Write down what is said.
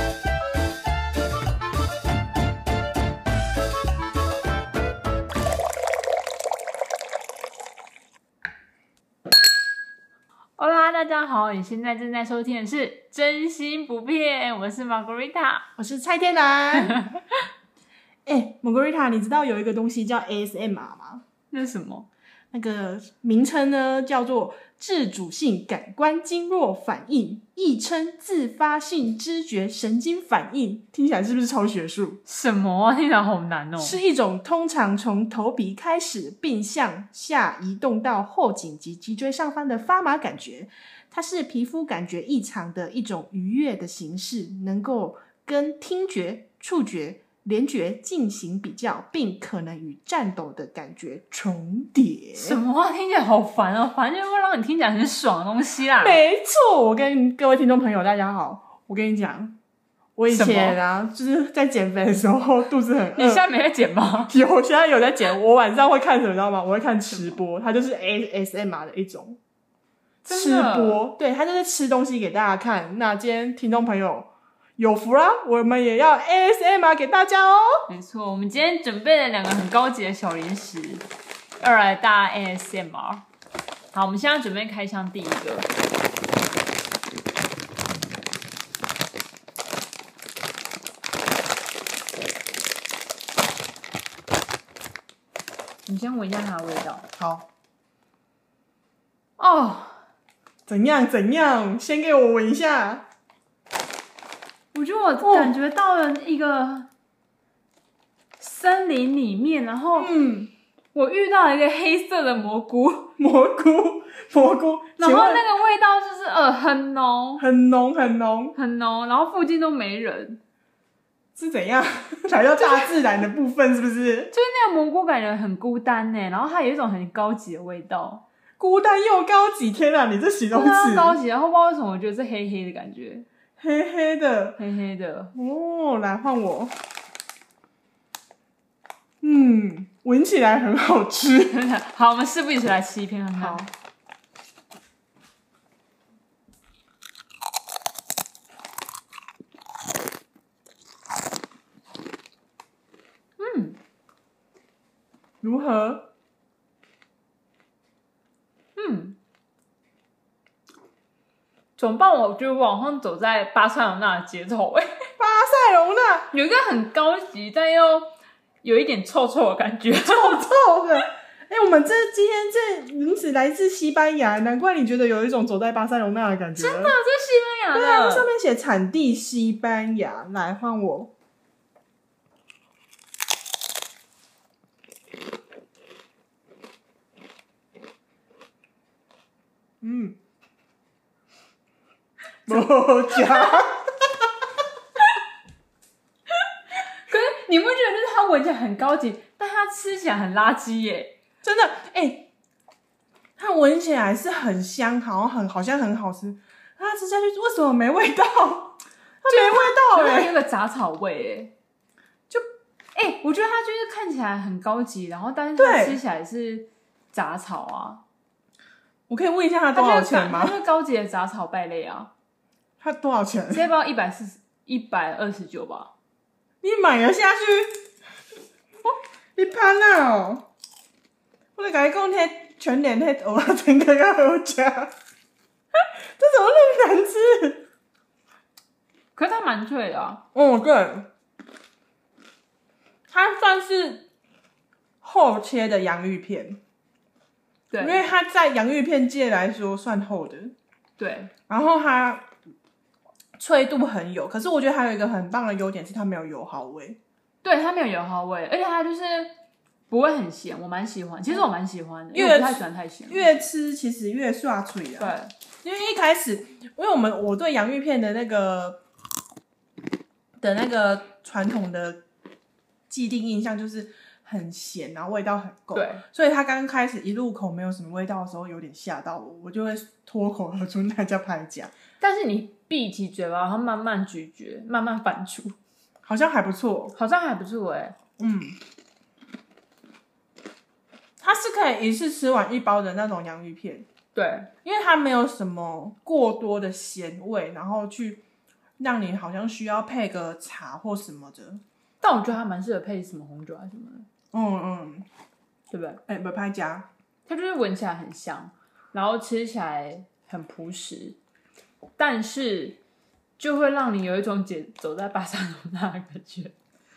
Hola，大家好，你现在正在收听的是《真心不骗》，我是 Margarita。我是蔡天南。哎、m a r g a r i t a 你知道有一个东西叫 ASMR 吗？那是什么？那个名称呢叫做自主性感官经络反应，亦称自发性知觉神经反应。听起来是不是超学术？什么啊？听起来好难哦。是一种通常从头皮开始，并向下移动到后颈及脊椎上方的发麻感觉。它是皮肤感觉异常的一种愉悦的形式，能够跟听觉、触觉、联觉进行比较，并可能与颤抖的感觉重叠。什么啊？听起来好烦哦。反正就是会让你听起来很爽的东西啊啦。没错，我跟各位听众朋友大家好，我跟你讲，我以什么前啊，就是在减肥的时候肚子很饿，你现在没在剪吗？有，我现在有在剪。我晚上会看什么，你知道吗？我会看吃播，它就是 ASMR 的一种。真吃的播，对，它就是吃东西给大家看。那今天听众朋友有福啦，我们也要 ASMR 给大家哦。没错，我们今天准备了两个很高级的小零食，二来大 ASMR。好，我们现在准备开箱第一个。你先闻一下它的味道好，哦，怎样怎样？先给我闻一下。我觉得我感觉到了一个森林里面，然后嗯，我遇到了一个黑色的蘑菇，蘑菇，蘑菇，然请后问那个味道就是呃很浓，很浓很浓很浓，然后附近都没人，是怎样？来到大自然的部分是不 是？就是那个蘑菇感觉很孤单呢，然后它有一种很高级的味道，孤单又高级，天啊，你这形容它高词，级，然后不知道为什么我觉得是黑黑的感觉，黑黑的。黑黑的， 哦，来换我。嗯，闻起来很好吃。好，我们事不宜迟，来吃一片看 看。好，嗯如何？嗯，总棒，我觉得我好像走在巴塞罗那的街头，哎， 巴塞隆纳有一个很高级但又有一点臭臭的感觉， 好臭的。哎、我们这今天这名字来自西班牙，难怪你觉得有一种走在巴塞隆纳的感觉。真的，这是西班对牙啊，的，上面写产地西班牙。来换我。 嗯，我家。可是你不觉得就是它闻起来很高级，但它吃起来很垃圾耶？ 真的，哎、它闻起来是很香，好像很好像很好吃，它吃下去为什么没味道？它没味道哎、它有一个杂草味耶，就哎、我觉得它就是看起来很高级，然后但是它对吃起来是杂草啊，我可以问一下它它多少就是钱杂它吗？就是高级的杂草败类啊，它多少钱这？包一百四十一百二十九吧，你买了下去，你潘哦！我来甲你讲，迄全脸迄蚵仔煎更加好 食，这怎么那么难吃？可是它蛮脆的、啊，哦，对，它算是厚切的洋芋片。因对为它在洋芋片界来说算厚的，对，然后它脆度很有，可是我觉得还有一个很棒的优点是它没有油耗味。对，它没有油耗味，而且它就是不会很咸，我蛮喜欢，其实我蛮喜欢的，因为越我不太喜欢太咸，越吃其实越刷嘴啊，对。因为一开始，因为我们我对洋芋片的那个的那个传统的既定印象就是很咸，然后味道很够，对，所以它刚开始一入口没有什么味道的时候，有点吓到我，我就会脱口而出那叫拍夹，但是你闭起嘴巴，然后慢慢咀嚼，慢慢反刍，好像还不错，欸好像还不错哎、嗯，它能一次吃完一包的那种洋芋片，对，因为它没有什么过多的咸味，然后去让你好像需要配个茶或什么的。但我觉得它蛮适合配什么红酒啊什么的，嗯嗯，对不对？哎、不拍夹，它就是闻起来很香，然后吃起来很朴实，但是就会让你有一种姐走在巴塞罗那的感觉。